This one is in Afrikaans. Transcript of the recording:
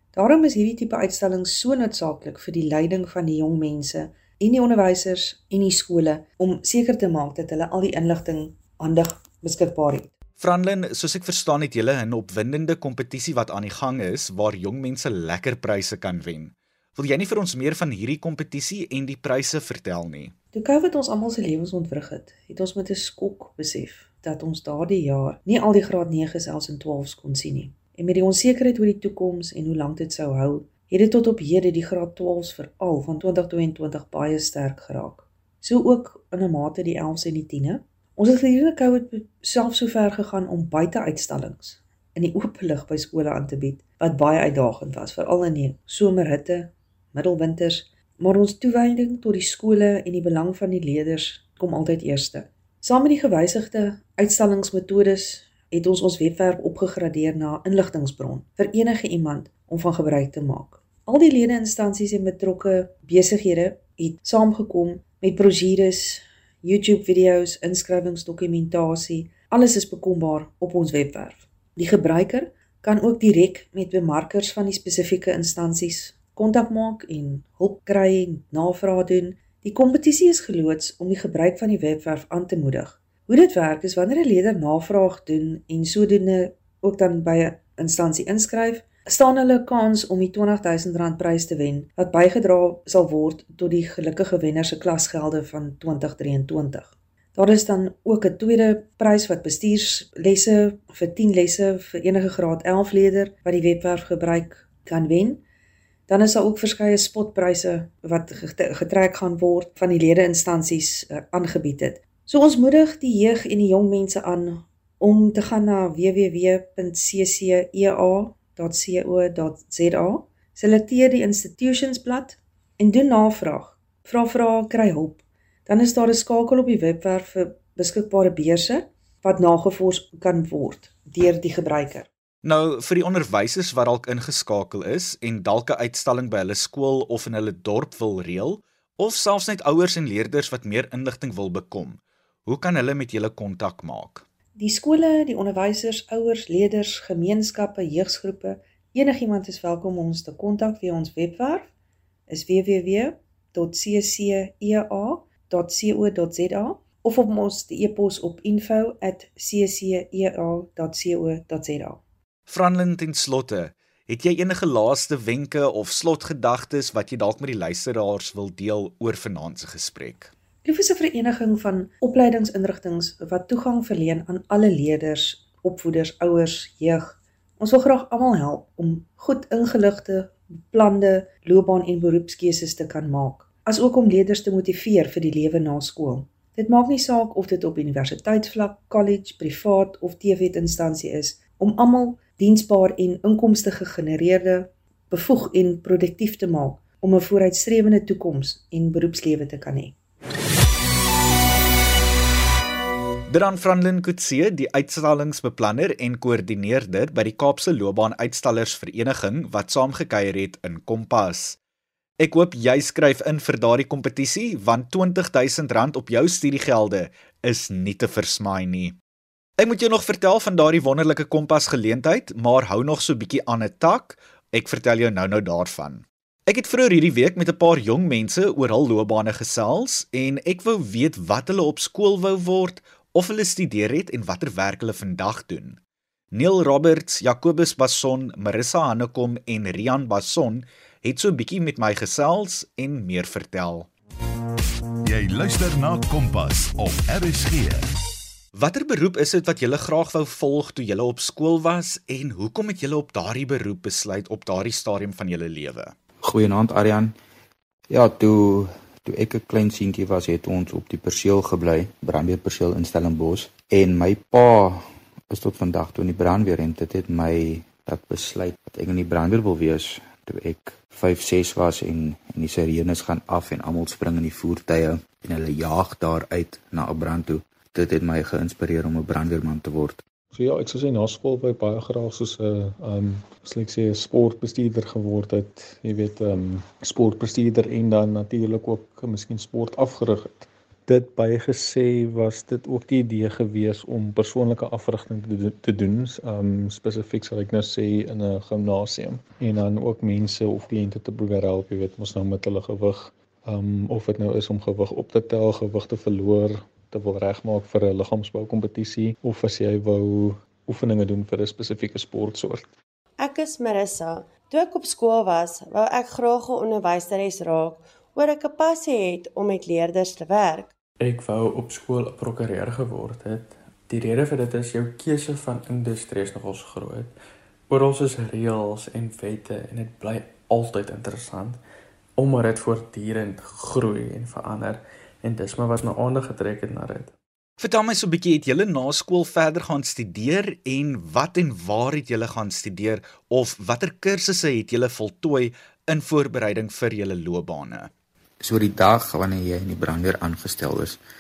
Daarom is hierdie tipe uitstallings so noodsaaklik vir die leiding van die jong mense en die onderwysers en die skole om seker te maak dat hulle al die inligting handig beskikbaar het. Franlin, soos ek verstaan het julle 'n opwindende kompetisie wat aan die gang is waar jong mense lekker pryse kan wen. Wil jy nie vir ons meer van hierdie kompetisie en die pryse vertel nie? Toe COVID ons almal se lewens ontwrig het, het ons met 'n skok besef dat ons daardie jaar nie al die graad 9 selfs en 12s kon sien nie. En met die onsekerheid oor die toekoms en hoe lank dit sou hou, het dit tot op hede die graad 12s veral van 2022 baie sterk geraak. So ook in 'n mate die 11s en die 10e. Ons het gedurende COVID self so ver gegaan om buiteuitstallings in die oop lig by skole aan te bied wat baie uitdagend was veral in die somerhitte, middelwinters, maar ons toewyding tot die skole en die belang van die leerders kom altyd eerste. Saam met die gewysigde uitstallingsmetodes het ons ons webwerf opgegradeer na inligtingbron vir enige iemand om van gebruik te maak. Al die lede-instansies en betrokke besighede het saamgekom met brosjures YouTube video's, inskrywingsdokumentasie, alles is bekombaar op ons webwerf. Die gebruiker kan ook direk met bemarkers van die spesifieke instansies kontak maak en hulp kry en navraag doen. Die kompetisie is geloods om die gebruik van die webwerf aan te moedig. Hoe dit werk is wanneer 'n leerder navraag doen en sodoende ook dan by 'n instansie inskryf, staan hulle kans om die R20000 prys te wen wat bygedra sal word tot die gelukkige wenner se klasgelde van 2023. Daar is dan ook 'n tweede prys wat bestuurslesse vir 10 lesse vir enige graad 11 leerder wat die webwerf gebruik kan wen. Dan is daar ook verskeie spotpryse wat getrek gaan word van die lede-instansies uh, aangebied het. So ons moedig die jeug en die jong mense aan om te gaan na www.ccea www.co.za, selekteer die institutionsblad en doen navraag. Vra vra kry hulp. Dan is daar 'n skakel op die webwerf vir beskikbare beurse wat nagevors kan word deur die gebruiker. Nou vir die onderwysers wat dalk ingeskakel is en dalk 'n uitstalling by hulle skool of in hulle dorp wil reël of selfs net ouers en leerders wat meer inligting wil bekom. Hoe kan hulle met julle kontak maak? Die skole, die onderwysers, ouers, leerders, gemeenskappe, jeugsgroepe, enigiemand is welkom om ons te kontak via ons webwerf is www.ccea.co.za of op ons e-pos op info@ccea.co.za. Franlin ten slotte, het jy enige laaste wenke of slotgedagtes wat jy dalk met die luisteraars wil deel oor vanaand se gesprek? Kloof is 'n vereniging van opleidingsinrigtinge wat toegang verleen aan alle leerders, opvoeders, ouers, jeug. Ons wil graag almal help om goed ingeligte, beplande loopbaan en beroepskeuses te kan maak, asook om leerders te motiveer vir die lewe na skool. Dit maak nie saak of dit op universiteitsvlak, college, privaat of TVET instansie is, om almal diensbaar en inkomste gegenereerde, bevoeg en produktief te maak om 'n vooruitstrewende toekoms en beroepslewe te kan hê. Dran Franlin Kutse, die uitstallingsbeplanner en koördineerder by die Kaapse Loopbaan Uitstallersvereniging wat saamgekyer het in Kompas. Ek hoop jy skryf in vir daardie kompetisie want R20000 op jou studiegelde is nie te versmaai nie. Ek moet jou nog vertel van daardie wonderlike Kompas geleentheid, maar hou nog so 'n bietjie aan 'n tak. Ek vertel jou nou-nou daarvan. Ek het vroeër hierdie week met 'n paar jong mense oor hul loopbane gesels en ek wou weet wat hulle op skool wou word of hulle studeer het en watter werk hulle vandag doen. Neil Roberts, Jacobus Basson, Marissa Hanekom en Rian Basson het so 'n bietjie met my gesels en meer vertel. Jy luister na Kompas op RSG. Watter beroep is dit wat jy graag wou volg toe jy op skool was en hoekom het jy op daardie beroep besluit op daardie stadium van jou lewe? Goeienaand Aryan. Ja, toe toe ek 'n klein seentjie was, het ons op die perseel gebly, brandweerperseel in Stellenbosch en my pa is tot vandag toe in die brandweer en dit het my dat besluit dat ek in die brandweer wil wees toe ek 5 6 was en en die sirenes gaan af en almal spring in die voertuie en hulle jaag daar uit na 'n brand toe. Dit het my geïnspireer om 'n brandweerman te word. So ja, ek sou sê na skool by baie graag soos 'n uh, um ek sê 'n sportbestuurder geword het. Jy weet, um sportbestuurder en dan natuurlik ook miskien sport afgerig het dit bygesê was dit ook die idee gewees om persoonlike afrigting te, doen. Um spesifiek sal ek nou sê in 'n gimnasium en dan ook mense of kliënte te probeer help, jy weet, mos nou met hulle gewig. Um of dit nou is om gewig op te tel, gewig te verloor, te wil regmaak vir 'n liggaamsbou kompetisie of as jy wou oefeninge doen vir 'n spesifieke sportsoort. Ek is Marissa. Toe ek op skool was, wou ek graag 'n onderwyseres raak oor 'n kapasiteit het om met leerders te werk. Ek wou op skool 'n prokureur geword het. Die rede vir dit is jou keuse van industrie is nogals groot. Oral is reëls en wette en dit bly altyd interessant omdat dit voortdurend groei en verander en dis maar wat my aandag getrek het na dit. Vertel my so 'n bietjie, het julle na skool verder gaan studeer en wat en waar het julle gaan studeer of watter kursusse het julle voltooi in voorbereiding vir julle loopbane? So die dag wanneer jy in die brandweer aangestel is,